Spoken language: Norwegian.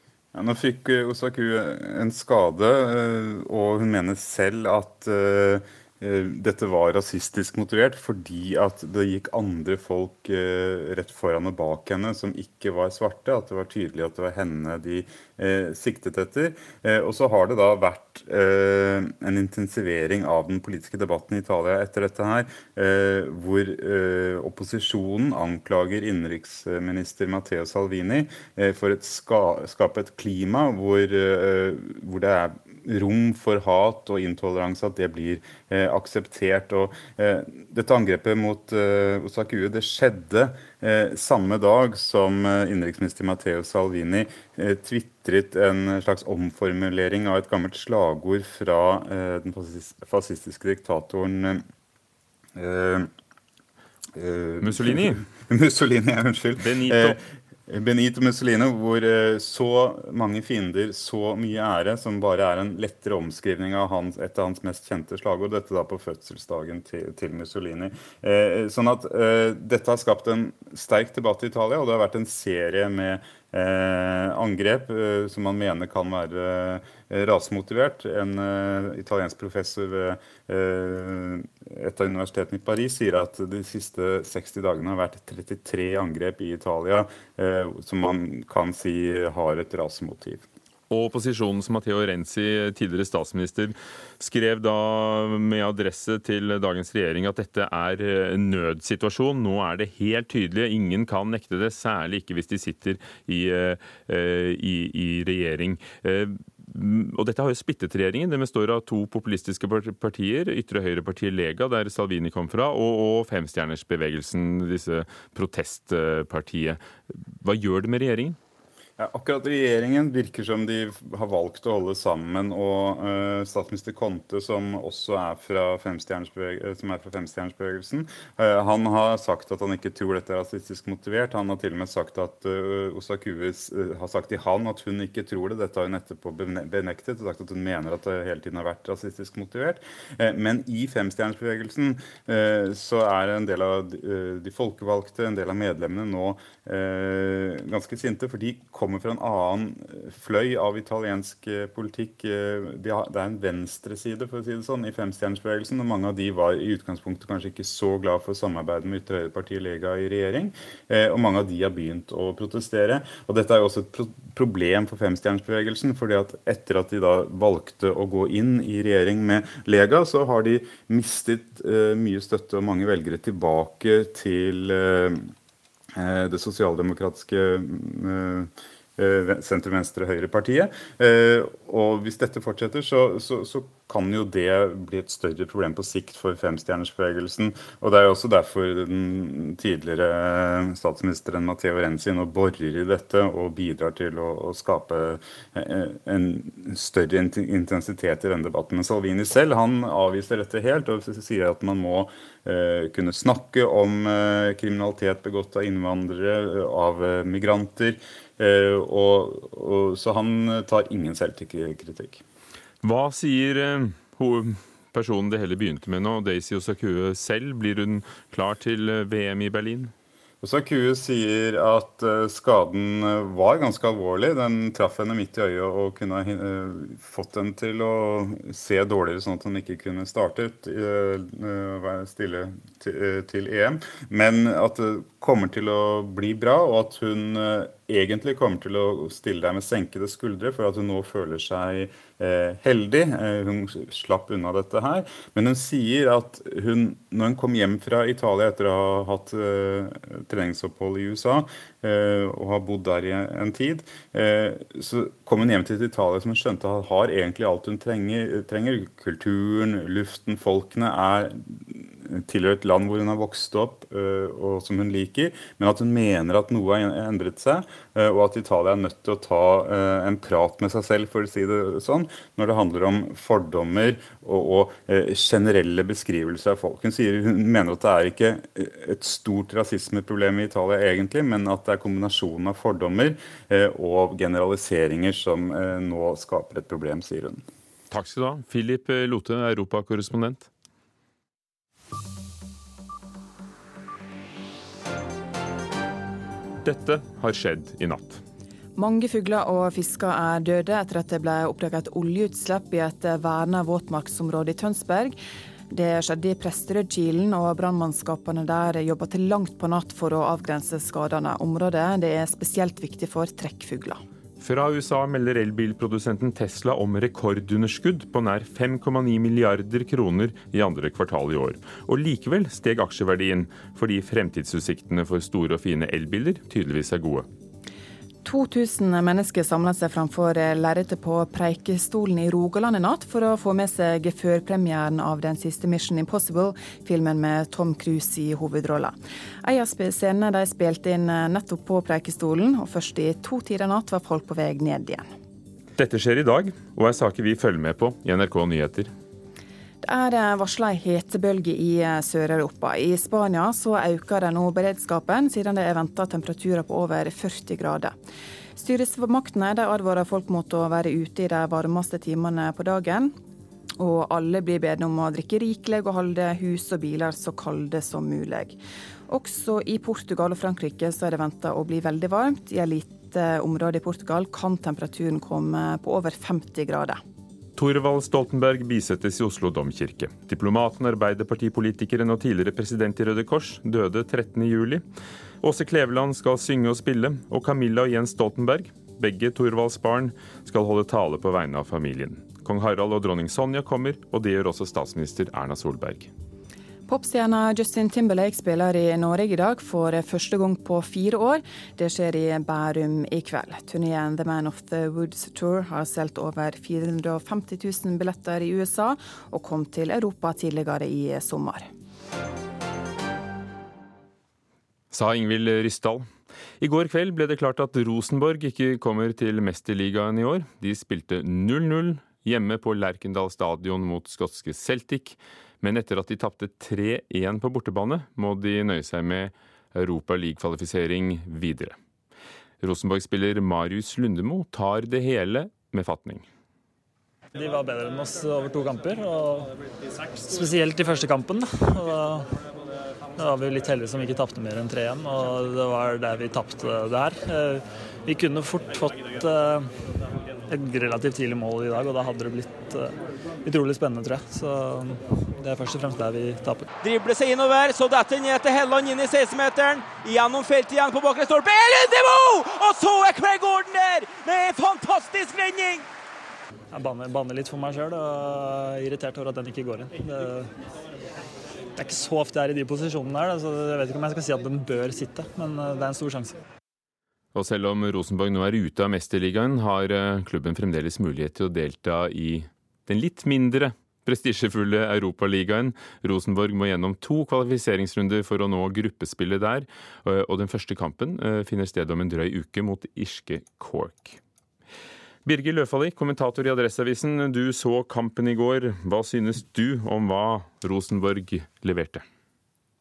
Ja, nå fikk eh, Osaku en skade, og hun mener selv at Eh, dette var rasistisk motivert fordi at det gikk andre folk eh, rett foran og bak henne som ikke var svarte. At det var tydelig at det var henne de eh, siktet etter. Eh, og så har det da vært eh, en intensivering av den politiske debatten i Italia etter dette her, eh, hvor opposisjonen anklager innenriksminister Matteo Salvini for å ska, skape et klima hvor, hvor det er rom for hat og intoleranse, at det blir eh, akseptert. Og, eh, dette angrepet mot eh, Osakue det skjedde eh, samme dag som eh, innenriksminister Matteo Salvini eh, tvitret en slags omformulering av et gammelt slagord fra eh, den fascistiske diktatoren Mussolini. Mussolini, unnskyld. Benito. Benito Mussolini, hvor eh, så mange fiender, så mye ære, som bare er en lettere omskrivning av hans, et av hans mest kjente slagord. Dette da på fødselsdagen til, til Mussolini. Eh, sånn at eh, dette har skapt en sterk debatt i Italia, og det har vært en serie med angrep eh, som man mener kan være eh, rasemotivert. En eh, italiensk professor ved et av universitetene i Paris sier at de siste 60 dagene har vært 33 angrep i Italia som man kan si har et rasemotiv. Og opposisjonens Matteo Renzi, tidligere statsminister, skrev da med adresse til dagens regjering at dette er en nødsituasjon. Nå er det helt tydelig. Ingen kan nekte det, særlig ikke hvis de sitter i, eh, i, i regjering. Eh, og dette har jo splittet regjeringen. Det består av to populistiske partier. Ytre høyrepartiet Lega, der Salvini kom fra, og, og Femstjernersbevegelsen, disse protestpartiet. Hva gjør det med regjeringen? Ja, akkurat regjeringen virker som de har valgt å holde sammen. Og uh, statsminister Conte, som også er fra femstjernersbevegelsen, uh, han har sagt at han ikke tror dette er rasistisk motivert. Han har til og med sagt at uh, Osakues har sagt til han at hun ikke tror det. Dette har hun etterpå benektet og sagt at hun mener at det hele tiden har vært rasistisk motivert. men i femstjernersbevegelsen så er en del av de folkevalgte, en del av medlemmene nå ganske sinte. for de kommer kommer fra en annen eh, fløy av italiensk eh, politikk. Eh, det er en venstreside for å si det sånn, i femstjernersbevegelsen. og Mange av de var i utgangspunktet kanskje ikke så glad for samarbeidet med ytre høyrepartiet Lega i regjering. Og mange av de har begynt å protestere. Og Dette er jo også et problem for femstjernersbevegelsen. fordi at etter at de da valgte å gå inn i regjering med Lega, så har de mistet mye støtte og mange velgere tilbake til det sosialdemokratiske Eh, sentrum-venstre-høyre-partiet. Eh, og hvis dette fortsetter, så, så, så, kan jo det bli et større problem på sikt for femstjernersbevegelsen. Og det er jo også derfor den tidligere statsministeren Matteo Renzi nå borer i dette og bidrar til å, å skape eh, en større intensitet i denne debatten. Men Salvini selv han avviser dette helt og sier at man må kunne snakke om kriminalitet begått av innvandrere, av migranter. Eh, og, og, så han tar ingen selvkritikk. Hva sier eh, personen det hele begynte med nå, Daisy Osakue selv? Blir hun klar til eh, VM i Berlin? Osakue sier at skaden var ganske alvorlig. Den traff henne midt i øyet og kunne ha fått henne til å se dårligere, sånn at hun ikke kunne startet være stille til EM. Men at kommer til å bli bra, og at hun egentlig kommer til å stille deg med senkede skuldre for at hun nå føler seg eh, heldig. Eh, hun slapp unna dette her. Men hun sier at hun, når hun kom hjem fra Italia etter å ha hatt eh, treningsopphold i USA eh, og har bodd der i en tid, eh, så kom hun hjem til Italia som hun skjønte at har egentlig alt hun trenger. trenger. Kulturen, luften, folkene er tilhører et land hvor hun har vokst opp øh, og som hun liker, men at hun mener at noe har endret seg, øh, og at Italia er nødt til å ta øh, en prat med seg selv, for å si det sånn, når det handler om fordommer og, og generelle beskrivelser av folk. Hun, sier, hun mener at det er ikke et stort rasismeproblem i Italia egentlig, men at det er kombinasjonen av fordommer og generaliseringer som nå skaper et problem, sier hun. Takk skal du ha. Philip Lote, europakorrespondent. Dette har skjedd i natt. Mange fugler og fisker er døde etter at det ble oppdaget et oljeutslipp i et verna våtmarksområde i Tønsberg. Det skjedde i Presterødkilen, og brannmannskapene der jobber til langt på natt for å avgrense skadene. Området det er spesielt viktig for trekkfugler. Fra USA melder elbilprodusenten Tesla om rekordunderskudd på nær 5,9 milliarder kroner i andre kvartal i år. Og likevel steg aksjeverdien, fordi fremtidsutsiktene for store og fine elbiler tydeligvis er gode. 2000 mennesker samla seg framfor lerretet på Preikestolen i Rogaland i natt for å få med seg førpremieren av den siste Mission Impossible, filmen med Tom Cruise i hovedrolla. En av scenene de spilte inn nettopp på Preikestolen, og først i to tider natt var folk på vei ned igjen. Dette skjer i dag, og er saker vi følger med på i NRK Nyheter. Det er det varsla ei hetebølge i eh, Sør-Europa. I Spania så øker det nå beredskapen, siden det er venta temperaturer på over 40 grader. Styresmaktene advarer folk mot å være ute i de varmeste timene på dagen. Og alle blir bedt om å drikke rikelig og holde hus og biler så kalde som mulig. Også i Portugal og Frankrike så er det venta å bli veldig varmt. I en lite område i Portugal kan temperaturen komme på over 50 grader. Thorvald Stoltenberg bisettes i Oslo domkirke. Diplomaten, arbeiderpartipolitikeren og tidligere president i Røde Kors døde 13.07. Åse Kleveland skal synge og spille, og Camilla og Jens Stoltenberg, begge Thorvalds barn, skal holde tale på vegne av familien. Kong Harald og dronning Sonja kommer, og det gjør også statsminister Erna Solberg. Popstjerna Justin Timberlake spiller i Norge i dag for første gang på fire år. Det skjer i Bærum i kveld. Turneen The Man of the Woods Tour har solgt over 450 000 billetter i USA, og kom til Europa tidligere i sommer. Sa Ingvild Ryssdal. I går kveld ble det klart at Rosenborg ikke kommer til Mesterligaen i år. De spilte 0-0 hjemme på Lerkendal stadion mot skotske Celtic. Men etter at de tapte 3-1 på bortebane, må de nøye seg med Europa League-kvalifisering videre. Rosenborg-spiller Marius Lundemo tar det hele med fatning. De var bedre enn oss over to kamper, og spesielt i første kampen. Da, var vi litt heldige som ikke tapte mer enn 3-1, og det var der vi tapte her. Vi kunne fort fått eh, et relativt tidlig mål i dag, og da hadde det blitt uh, utrolig spennende, tror jeg. Så det er først og fremst der vi taper. Dribler seg innover, så detter ned til Helland inn i 16-meteren. Gjennom feltet igjen på bakre stolpe. Lundemo! Og så er Craig Gordon der med en fantastisk redning! Jeg banner, banner litt for meg sjøl og er irritert over at den ikke går inn. Det, det er ikke så ofte jeg er i de posisjonene her, så jeg vet ikke om jeg skal si at den bør sitte, men eh, det er en stor sjanse. Og selv om Rosenborg nå er ute av Mesterligaen, har eh, klubben fremdeles mulighet til å delta i den litt mindre prestisjefulle Europaligaen. Rosenborg må gjennom to kvalifiseringsrunder for å nå gruppespillet der, eh, og den første kampen eh, finner sted om en drøy uke mot irske Cork. Birger Løfali, kommentator i Adresseavisen. Du så kampen i går. Hva synes du om hva Rosenborg leverte?